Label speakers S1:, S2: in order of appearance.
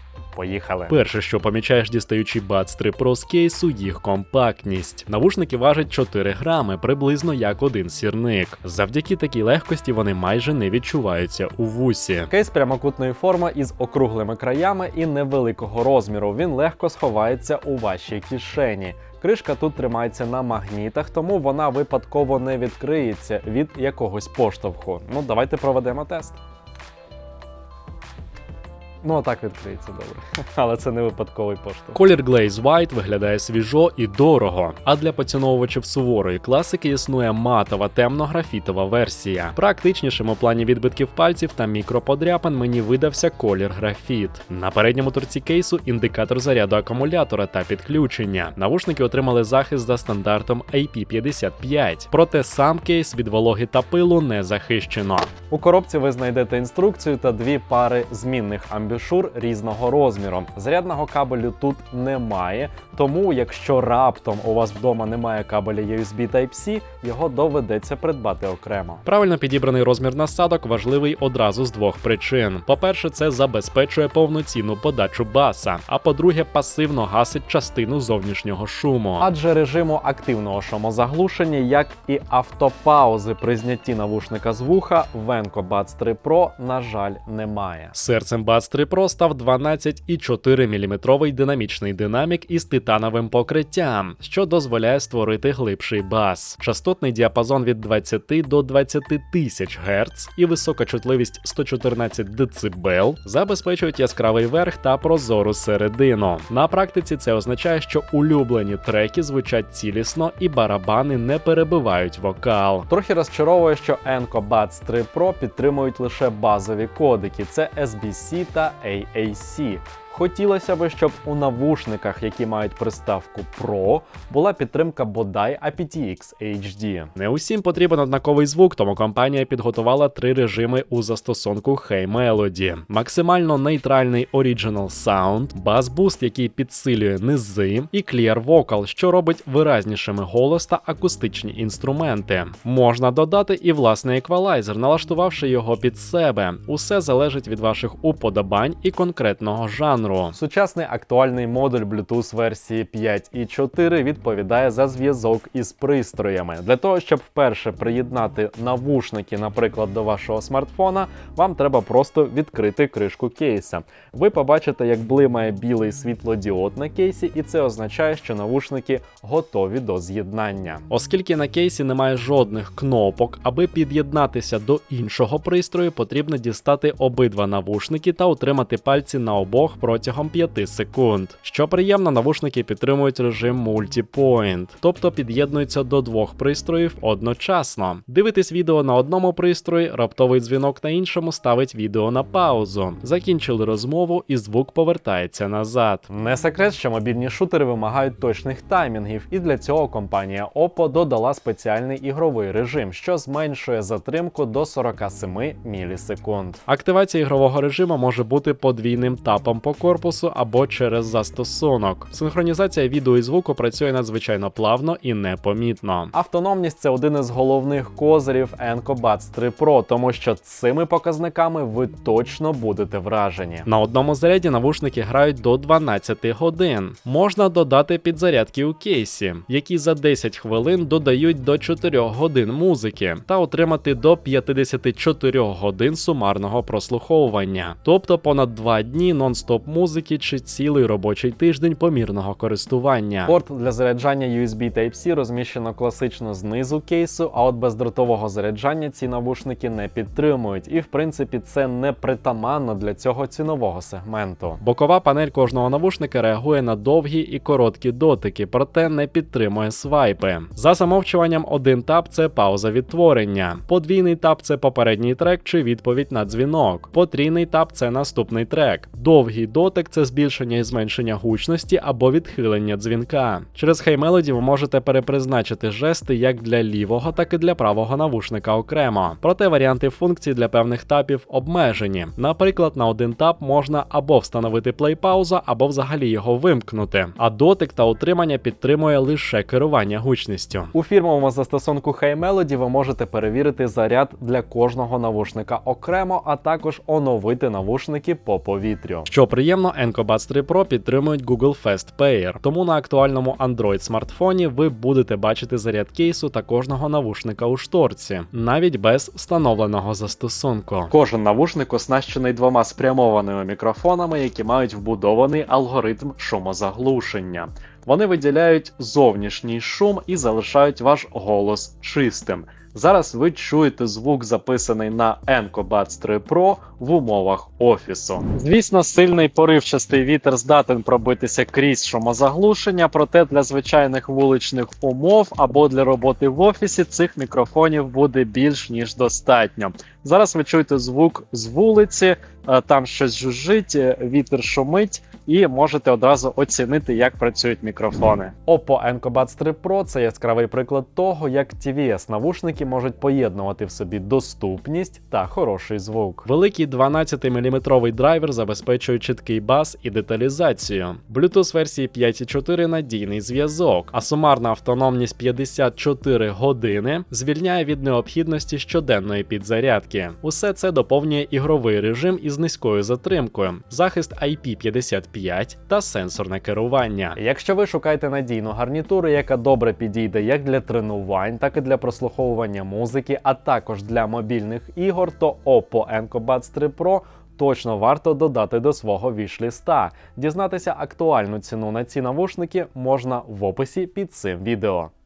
S1: Поїхали.
S2: Перше, що помічаєш, дістаючи Buds 3 Pro з кейсу, їх компактність. Навушники важать 4 грами, приблизно як один сірник. Завдяки такій легкості вони майже не відчуваються у вусі.
S1: Кейс прямокутної форми із округлими краями і невеликого розміру. Він легко сховається у вашій кишені. Кришка тут тримається на магнітах, тому вона випадково не відкриється від якогось поштовху. Ну, давайте проведемо тест. Ну, а так відкриється добре. Але це не випадковий поштовх.
S2: Колір Glaze White виглядає свіжо і дорого. А для поціновувачів суворої класики існує матова темно-графітова версія. Практичнішим у плані відбитків пальців та мікроподряпин мені видався колір графіт. На передньому торці кейсу індикатор заряду акумулятора та підключення. Навушники отримали захист за стандартом IP55, проте сам кейс від вологи та пилу не захищено.
S1: У коробці ви знайдете інструкцію та дві пари змінних амбішур різного розміру. Зарядного кабелю тут немає, тому якщо раптом у вас вдома немає кабеля USB Type-C, його доведеться придбати окремо.
S2: Правильно підібраний розмір насадок важливий одразу з двох причин: по-перше, це забезпечує повноцінну подачу баса, а по-друге, пасивно гасить частину зовнішнього шуму.
S1: Адже режиму активного шумозаглушення, як і автопаузи при знятті навушника з вуха, в Enco Buds 3 Pro, на жаль, немає.
S2: Серцем Buds 3 Pro став 12,4 мм динамічний динамік із титановим покриттям, що дозволяє створити глибший бас. Частотний діапазон від 20 до 20 тисяч Гц і висока чутливість 114 дБ забезпечують яскравий верх та прозору середину. На практиці це означає, що улюблені треки звучать цілісно і барабани не перебивають вокал.
S1: Трохи розчаровує, що Enco Buds 3 Pro підтримують лише базові кодики: це SBC та AAC. Хотілося б, щоб у навушниках, які мають приставку Pro, була підтримка бодай aptX HD.
S2: Не усім потрібен однаковий звук, тому компанія підготувала три режими у застосунку Hey Melody. Максимально нейтральний Original Sound, Bass Boost, який підсилює низи, і Clear Vocal, що робить виразнішими голос та акустичні інструменти. Можна додати і власний еквалайзер, налаштувавши його під себе. Усе залежить від ваших уподобань і конкретного жанру.
S1: Сучасний актуальний модуль Bluetooth версії 5.4 відповідає за зв'язок із пристроями. Для того, щоб вперше приєднати навушники, наприклад, до вашого смартфона, вам треба просто відкрити кришку кейса. Ви побачите, як блимає білий світлодіод на кейсі, і це означає, що навушники готові до з'єднання.
S2: Оскільки на кейсі немає жодних кнопок, аби під'єднатися до іншого пристрою, потрібно дістати обидва навушники та утримати пальці на обох протягом 5 секунд. Що приємно, навушники підтримують режим Multipoint, тобто під'єднуються до двох пристроїв одночасно. Дивитесь відео на одному пристрої, раптовий дзвінок на іншому ставить відео на паузу. Закінчили розмову і звук повертається назад.
S1: Не секрет, що мобільні шутери вимагають точних таймінгів, і для цього компанія Oppo додала спеціальний ігровий режим, що зменшує затримку до 47 мілісекунд.
S2: Активація ігрового режиму може бути подвійним тапом по корпусу або через застосунок. Синхронізація відео і звуку працює надзвичайно плавно і непомітно.
S1: Автономність це один із головних козирів Enco Buds 3 Pro, тому що цими показниками ви точно будете вражені.
S2: На одному заряді навушники грають до 12 годин. Можна додати підзарядки у кейсі, які за 10 хвилин додають до 4 годин музики, та отримати до 54 годин сумарного прослуховування, тобто понад 2 дні нон-стоп музики чи цілий робочий тиждень помірного користування.
S1: Порт для заряджання USB Type-C розміщено класично знизу кейсу, а от бездротового заряджання ці навушники не підтримують, і в принципі це не притаманно для цього цінового сегменту.
S2: Бокова панель кожного навушника реагує на довгі і короткі дотики, проте не підтримує свайпи. За замовчуванням, один тап це пауза відтворення, подвійний тап це попередній трек чи відповідь на дзвінок, потрійний тап це наступний трек, довгий дотик це збільшення і зменшення гучності або відхилення дзвінка. Через Hey Melody ви можете перепризначити жести як для лівого, так і для правого навушника окремо. Проте варіанти функцій для певних тапів обмежені. Наприклад, на один тап можна або встановити плей-пауза, або взагалі його вимкнути. А дотик та утримання підтримує лише керування гучністю.
S1: У фірмовому застосунку Hey Melody ви можете перевірити заряд для кожного навушника окремо, а також оновити навушники по повітрю.
S2: Що приємно, EncoBuds 3 Pro підтримують Google Fast Pair, тому на актуальному Android смартфоні ви будете бачити заряд кейсу та кожного навушника у шторці, навіть без встановленого застосунку.
S1: Кожен навушник оснащений двома спрямованими мікрофонами, які мають вбудований алгоритм шумозаглушення. Вони виділяють зовнішній шум і залишають ваш голос чистим. Зараз ви чуєте звук, записаний на EncoBuds 3 Pro в умовах офісу. Звісно, сильний поривчастий вітер здатен пробитися крізь шумозаглушення, проте для звичайних вуличних умов або для роботи в офісі цих мікрофонів буде більш ніж достатньо. Зараз ви чуєте звук з вулиці, е, там щось жужжить, е, вітер шумить, і можете одразу оцінити, як працюють мікрофони. Oppo EncoBuds 3 Pro – це яскравий приклад того, як TVS навушники можуть поєднувати в собі доступність та хороший звук.
S2: Великий 12-мм драйвер забезпечує чіткий бас і деталізацію. Bluetooth версії 5.4 надійний зв'язок, а сумарна автономність 54 години звільняє від необхідності щоденної підзарядки. Усе це доповнює ігровий режим із низькою затримкою, захист IP55 та сенсорне керування.
S1: Якщо ви шукаєте надійну гарнітуру, яка добре підійде як для тренувань, так і для прослуховування музики, а також для мобільних ігор, то Oppo EncoBuds 3 Pro точно варто додати до свого віш-ліста. Дізнатися актуальну ціну на ці навушники можна в описі під цим відео.